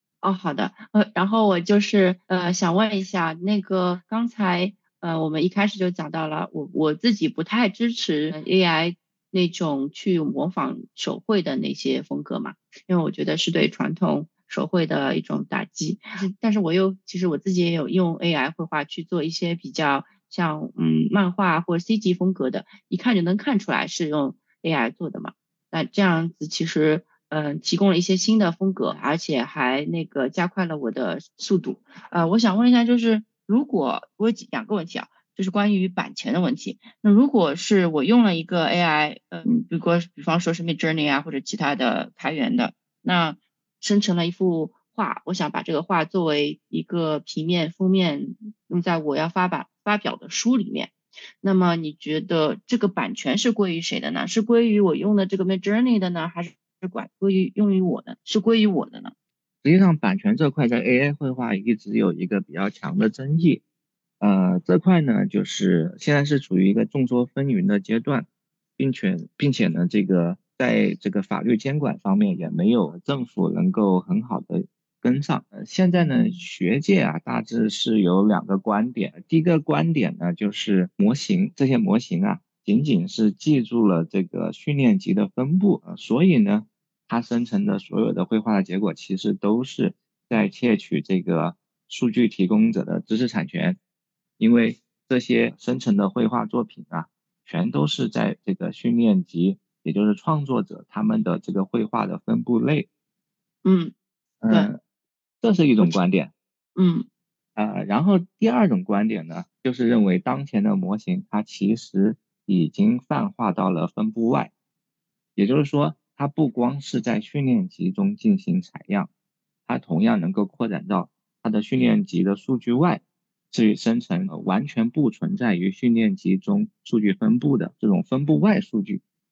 哦，好的，呃，然后我就是呃想问一下，那个刚才。呃，我们一开始就讲到了，我我自己不太支持 AI 那种去模仿手绘的那些风格嘛，因为我觉得是对传统手绘的一种打击。但是我又其实我自己也有用 AI 绘画去做一些比较像嗯漫画或者 CG 风格的，一看就能看出来是用 AI 做的嘛。那这样子其实嗯提供了一些新的风格，而且还那个加快了我的速度。呃，我想问一下，就是如果我有几两个问题啊？就是关于版权的问题。那如果是我用了一个 AI，嗯，比如果比方说是 Midjourney 啊或者其他的开源的，那生成了一幅画，我想把这个画作为一个平面封面用在我要发版发表的书里面，那么你觉得这个版权是归于谁的呢？是归于我用的这个 Midjourney 的呢，还是管归于用于我的？是归于我的呢？实际上，版权这块在 AI 绘画一直有一个比较强的争议。呃，这块呢，就是现在是处于一个众说纷纭的阶段，并且并且呢，这个在这个法律监管方面也没有政府能够很好的跟上。呃，现在呢，学界啊大致是有两个观点，第一个观点呢就是模型这些模型啊，仅仅是记住了这个训练集的分布，呃所以呢，它生成的所有的绘画的结果其实都是在窃取这个数据提供者的知识产权。因为这些生成的绘画作品啊，全都是在这个训练集，也就是创作者他们的这个绘画的分布类。嗯，嗯，这是一种观点。嗯，呃，然后第二种观点呢，就是认为当前的模型它其实已经泛化到了分布外，也就是说，它不光是在训练集中进行采样，它同样能够扩展到它的训练集的数据外。去生成完全不存在于训练集中数据分布的这种分布外数据，